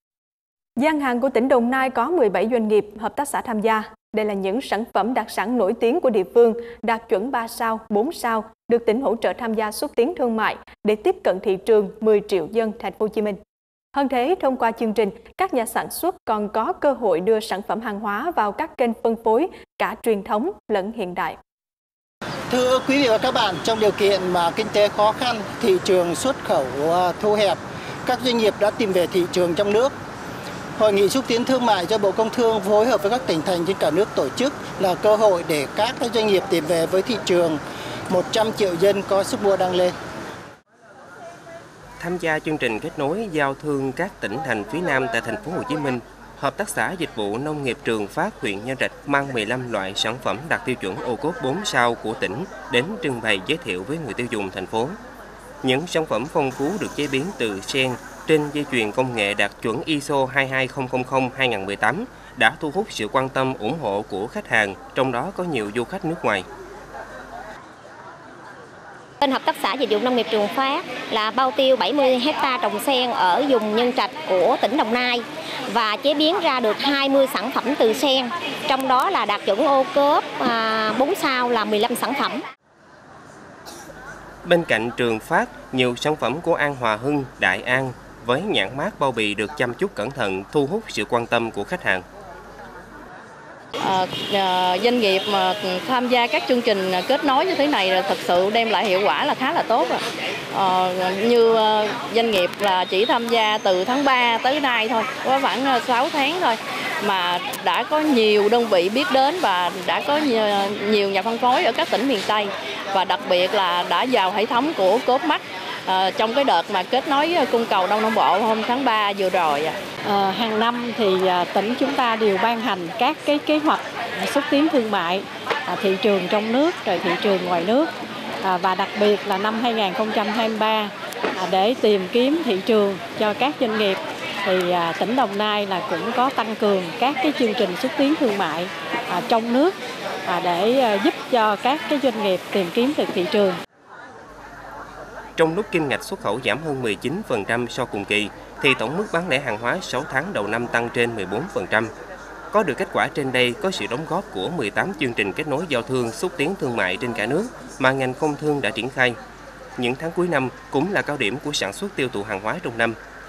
Gian hàng của tỉnh Đồng Nai có 17 doanh nghiệp, hợp tác xã tham gia. Đây là những sản phẩm đặc sản nổi tiếng của địa phương, đạt chuẩn 3 sao, 4 sao, được tỉnh hỗ trợ tham gia xúc tiến thương mại để tiếp cận thị trường 10 triệu dân thành phố Hồ Chí Minh. Hơn thế, thông qua chương trình, các nhà sản xuất còn có cơ hội đưa sản phẩm hàng hóa vào các kênh phân phối cả truyền thống lẫn hiện đại. Thưa quý vị và các bạn, trong điều kiện mà kinh tế khó khăn, thị trường xuất khẩu ờ, thu hẹp, các doanh nghiệp đã tìm về thị trường trong nước. Hội nghị xúc tiến thương mại do Bộ Công Thương phối hợp với các tỉnh thành trên cả nước tổ chức là cơ hội để các doanh nghiệp tìm về với thị trường 100 triệu dân có sức mua đang lên. Tham gia chương trình kết nối giao thương các tỉnh thành phía Nam tại thành phố Hồ Chí Minh, Hợp tác xã Dịch vụ Nông nghiệp Trường Phát huyện Nhân Trạch mang 15 loại sản phẩm đạt tiêu chuẩn ô cốp 4 sao của tỉnh đến trưng bày giới thiệu với người tiêu dùng thành phố. Những sản phẩm phong phú được chế biến từ sen trên dây chuyền công nghệ đạt chuẩn ISO 22000-2018 đã thu hút sự quan tâm ủng hộ của khách hàng, trong đó có nhiều du khách nước ngoài. Tên hợp tác xã dịch vụ nông nghiệp Trường Phát là bao tiêu 70 hecta trồng sen ở vùng Nhân Trạch của tỉnh Đồng Nai và chế biến ra được 20 sản phẩm từ sen, trong đó là đạt chuẩn ô cốp à, 4 sao là 15 sản phẩm. Bên cạnh Trường Phát, nhiều sản phẩm của An Hòa Hưng, Đại An với nhãn mát bao bì được chăm chút cẩn thận thu hút sự quan tâm của khách hàng. À, doanh nghiệp mà tham gia các chương trình kết nối như thế này là thật sự đem lại hiệu quả là khá là tốt rồi. À, ờ, như doanh nghiệp là chỉ tham gia từ tháng 3 tới nay thôi, có khoảng 6 tháng thôi mà đã có nhiều đơn vị biết đến và đã có nhiều nhà phân phối ở các tỉnh miền Tây và đặc biệt là đã vào hệ thống của Cốp Mắt à, trong cái đợt mà kết nối ờ, cung cầu Đông Nam Bộ hôm tháng 3 vừa rồi. À, hàng năm thì à, tỉnh chúng ta đều ban hành các cái kế hoạch xúc tiến thương mại à, thị trường trong nước rồi thị trường ngoài nước à, và đặc biệt là năm 2023 à, để tìm kiếm thị trường cho các doanh nghiệp thì à, tỉnh Đồng Nai là cũng có tăng cường các cái chương trình xúc tiến thương mại à, trong nước à, để à, giúp cho các cái doanh nghiệp tìm kiếm được thị trường. Trong lúc kim ngạch xuất khẩu giảm hơn 19% so cùng kỳ, thì tổng mức bán lẻ hàng hóa 6 tháng đầu năm tăng trên 14%. Có được kết quả trên đây có sự đóng góp của 18 chương trình kết nối giao thương xúc tiến thương mại trên cả nước mà ngành công thương đã triển khai. Những tháng cuối năm cũng là cao điểm của sản xuất tiêu thụ hàng hóa trong năm.